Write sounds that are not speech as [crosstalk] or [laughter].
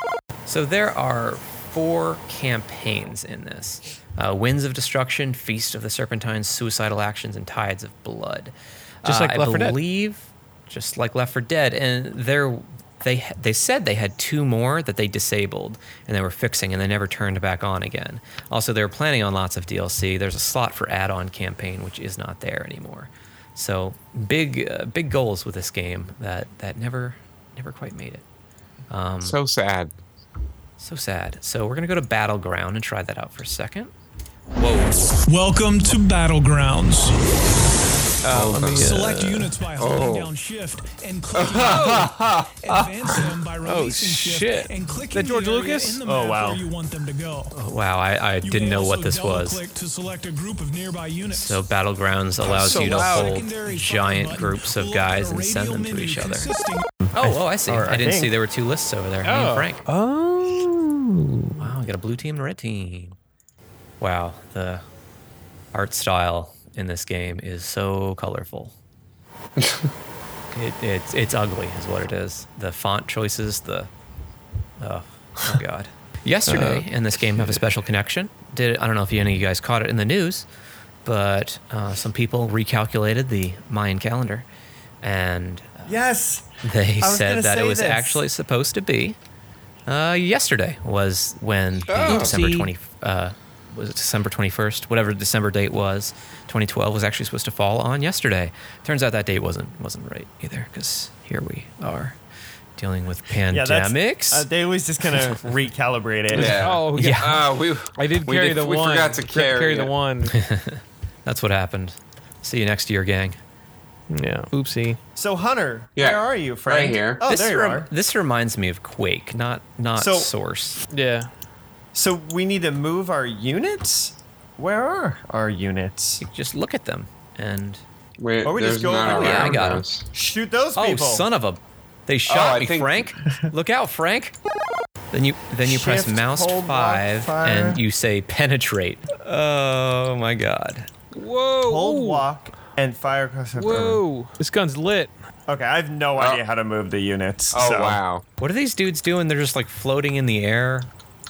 So there are four campaigns in this uh, Winds of Destruction, Feast of the Serpentines, Suicidal Actions, and Tides of Blood. Uh, Just like I Left 4 Dead. believe, just like Left 4 Dead. And there, they, they said they had two more that they disabled and they were fixing and they never turned back on again. Also, they were planning on lots of DLC. There's a slot for add on campaign, which is not there anymore. So big, uh, big goals with this game that, that never, never quite made it. So sad. So sad. So we're gonna go to Battleground and try that out for a second. Welcome to Battlegrounds. Select Oh, Select units by holding down shift [laughs] and clicking. Advance them by releasing Oh, shit. shift and clicking That George the area Lucas? in the Oh, map wow. where you want them to go. Oh, wow, I, I You didn't may know what also this was. double-click to select a group of nearby units. So Battlegrounds allows so you to loud. hold giant groups of guys and send them to each other. Oh, oh, I see. Or I I didn't see think. there were two lists over there. Me and Oh. Frank. Oh. Wow, we got a blue team and a red team. Wow, the art style in this game is so colorful. it, it's it's ugly, is what it is. The font choices, the oh, oh god. Yesterday, and this game have a special connection. Did I don't know if any of you guys caught it in the news, but uh, some people recalculated the Mayan calendar, and Yes. [laughs] they I was said gonna that it say was this. actually supposed to be uh, yesterday was when the Oh. December See? twenty uh, was it December twenty first, whatever December date was, twenty twelve was actually supposed to fall on yesterday. Turns out that date wasn't wasn't right either because here we are dealing with [laughs] Yeah, that's, pandemics. uh, they always just [laughs] kind of recalibrate it. Yeah. Oh, yeah. Uh, we, I did we carry the we one. forgot to Did carry, carry it. the one. That's what happened. See you next year, gang. yeah. Oopsie. So Hunter, Yeah. where are you, Frank? Right here. Oh, this there you rem- are. This reminds me of Quake, not not So- Source. Yeah. So we need to move our units. Where are our units? Just look at them and Wait, Or we there's just go none over here. Yeah, I around got 'em. us. Shoot those Oh, people. son of a! Oh, They shot I me, think- Frank. Look out, Frank. Then you then you press Shift, mouse hold, five lock, fire. and you say penetrate. Oh my god! Whoa. Hold, walk, and fire across the Whoa. This gun's lit. Okay, I have no idea how to move the units. Oh so. wow! What are these dudes doing? They're just like floating in the air.